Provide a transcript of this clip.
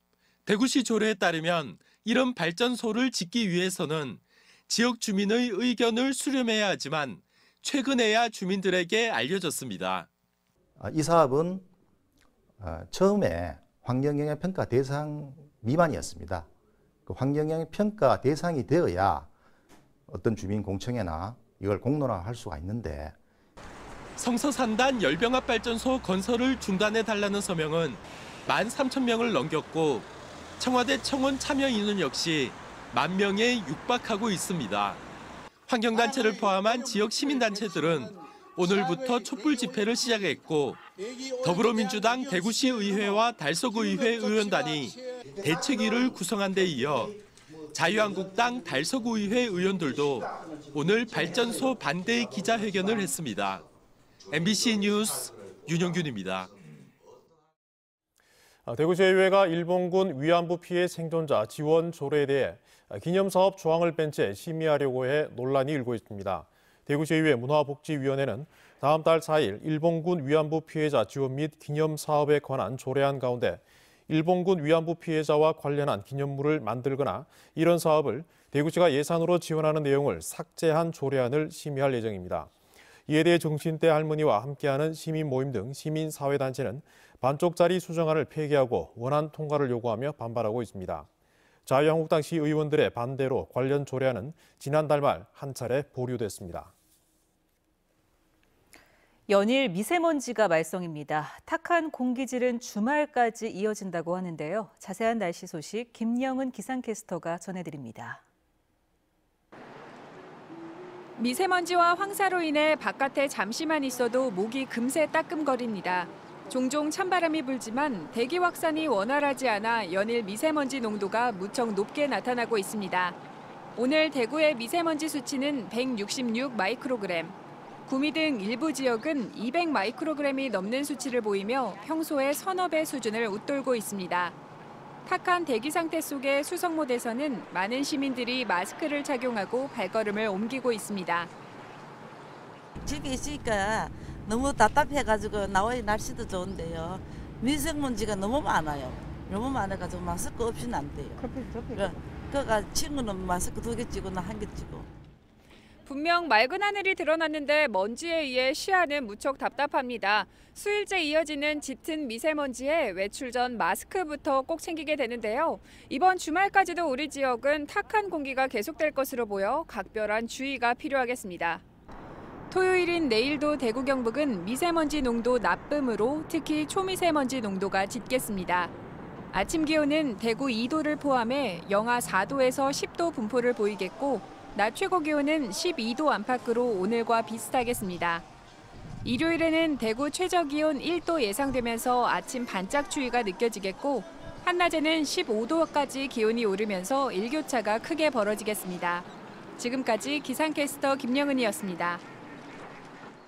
대구시 조례에 따르면 이런 발전소를 짓기 위해서는 지역 주민의 의견을 수렴해야 하지만 최근에야 주민들에게 알려졌습니다. 아, 이 사업은 어, 처음에 환경영향 평가 대상 미만이었습니다. 그 환경영향 평가 대상이 되어야 어떤 주민 공청회나 이걸 공론화할 수가 있는데 성서산단 열병합 발전소 건설을 중단해 달라는 서명은 13,000명을 넘겼고 청와대 청원 참여 인원 역시 만 명에 육박하고 있습니다. 환경단체를 포함한 지역 시민단체들은 오늘부터 촛불 집회를 시작했고 더불어민주당 대구시 의회와 달서구 의회 의원단이 대책위를 구성한 데 이어 자유한국당 달서구 의회 의원들도 오늘 발전소 반대 기자회견을 했습니다. MBC 뉴스 윤영균입니다. 아, 대구시의회가 일본군 위안부 피해 생존자 지원 조례에 대해 기념사업 조항을 뺀 채 심의하려고 해 논란이 일고 있습니다. 대구시의회 문화복지위원회는 다음 달 4일 일본군 위안부 피해자 지원 및 기념사업에 관한 조례안 가운데 일본군 위안부 피해자와 관련한 기념물을 만들거나 이런 사업을 대구시가 예산으로 지원하는 내용을 삭제한 조례안을 심의할 예정입니다. 이에 대해 정신대 할머니와 함께하는 시민 모임 등 시민사회단체는 반쪽짜리 수정안을 폐기하고 원안 통과를 요구하며 반발하고 있습니다. 자유한국당 시의원들의 반대로 관련 조례안은 지난달 말 한 차례 보류됐습니다. 연일 미세먼지가 말썽입니다. 탁한 공기질은 주말까지 이어진다고 하는데요. 자세한 날씨 소식 김영은 기상캐스터가 전해드립니다. 미세먼지와 황사로 인해 바깥에 잠시만 있어도 목이 금세 따끔거립니다. 종종 찬바람이 불지만 대기 확산이 원활하지 않아 연일 미세먼지 농도가 무척 높게 나타나고 있습니다. 오늘 대구의 미세먼지 수치는 166 마이크로그램, 구미 등 일부 지역은 200 마이크로그램이 넘는 수치를 보이며 평소의 서너 배 수준을 웃돌고 있습니다. 탁한 대기 상태 속의 수성못에서는 많은 시민들이 마스크를 착용하고 발걸음을 옮기고 있습니다. 집에 있으니까 너무 답답해가지고 나와의 날씨도 좋은데요. 미세먼지가 너무 많아요. 너무 많아가지고 마스크 없이는 안 돼요. 그래, 그러니까 친구는 마스크 두개 찍고 나 한개 찍고. 분명 맑은 하늘이 드러났는데 먼지에 의해 시야는 무척 답답합니다. 수일째 이어지는 짙은 미세먼지에 외출 전 마스크부터 꼭 챙기게 되는데요. 이번 주말까지도 우리 지역은 탁한 공기가 계속될 것으로 보여 각별한 주의가 필요하겠습니다. 토요일인 내일도 대구 경북은 미세먼지 농도 나쁨으로 특히 초미세먼지 농도가 짙겠습니다. 아침 기온은 대구 2도를 포함해 영하 4도에서 10도 분포를 보이겠고 낮 최고 기온은 12도 안팎으로 오늘과 비슷하겠습니다. 일요일에는 대구 최저 기온 1도 예상되면서 아침 반짝 추위가 느껴지겠고 한낮에는 15도까지 기온이 오르면서 일교차가 크게 벌어지겠습니다. 지금까지 기상캐스터 김영은이었습니다.